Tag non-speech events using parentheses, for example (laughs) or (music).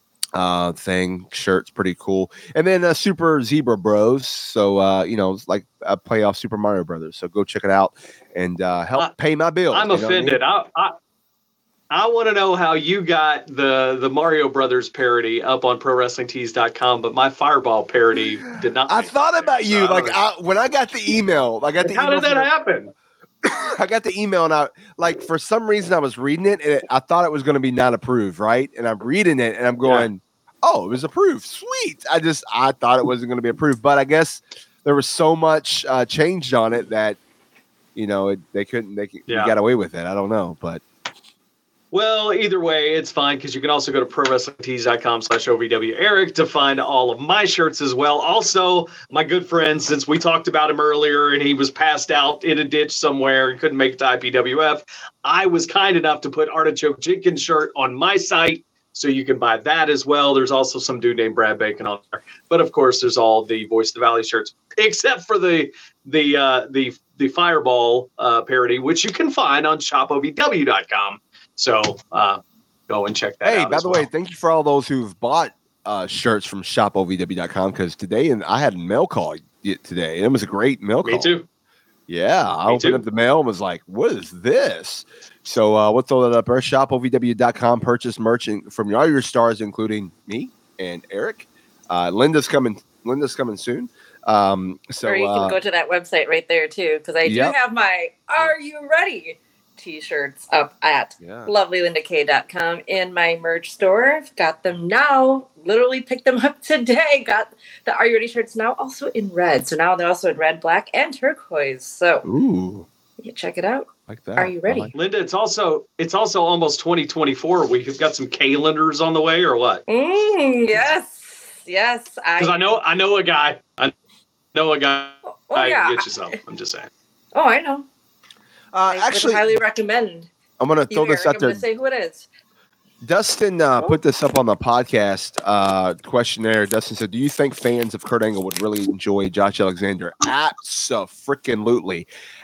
uh thing shirt's pretty cool and then uh super zebra bros so uh you know it's like a playoff super mario brothers so go check it out and uh help Uh, pay my bill I'm offended. I I, I want to know how you got the the Mario Brothers parody up on ProWrestlingTees.com, but my Fireball parody did not. I thought about there, you so like. I, when I got the email I got the how did that from- happen? (coughs) I got the email and I like for some reason I was reading it and it, I thought it was going to be not approved, right? And I'm reading it and I'm going, "Oh, it was approved. Sweet." I just I thought it wasn't going to be approved, but I guess there was so much uh, changed on it that you know it, they couldn't they, could- they Yeah. got away with it. I don't know, but Well, either way, it's fine because you can also go to prowrestlingtees.com slash OVW Eric to find all of my shirts as well. Also, my good friend, since we talked about him earlier and he was passed out in a ditch somewhere and couldn't make it to IPWF, I was kind enough to put Artichoke Jenkins shirt on my site. So you can buy that as well. There's also some dude named Brad Bacon on there. But of course, there's all the Voice of the Valley shirts, except for the the uh, the the Fireball uh, parody, which you can find on shopovw.com. So uh, go and check that hey, out. by as the well. way, thank you for all those who've bought uh, shirts from shopovw.com because today and I had a mail call today and it was a great mail call. me too. Yeah, I Me opened too. up the mail and was like, "What is this?" So uh, we'll throw that up there. ShopOVW.com. Purchase merch from all your stars, including me and Eric. Uh, Linda's coming. Linda's coming soon. Um, so or you can uh, go to that website right there too, because I Yep. do have my "Are You Ready" T-shirts up at yeah. lovelylindak.com in my merch store. I've got them now. Literally picked them (laughs) up today. Got the Are You Ready shirts now also in red. So now they're also in red, black, and turquoise. So Ooh, you can check it out. like that. Are you ready? Like- Linda, it's also it's also almost 2024. We've got some calendars on the way, or what? Mm, yes, yes. I, Because I know I know a guy. I know a guy. Oh, I yeah. can get you some. I'm just saying. Oh, I know. Uh, I would actually, highly recommend. I'm gonna throw this Eric, out I'm there. going to say who it is. Dustin uh, put this up on the podcast uh, questionnaire. Dustin said, "Do you think fans of Kurt Angle would really enjoy Josh Alexander?" Absolutely.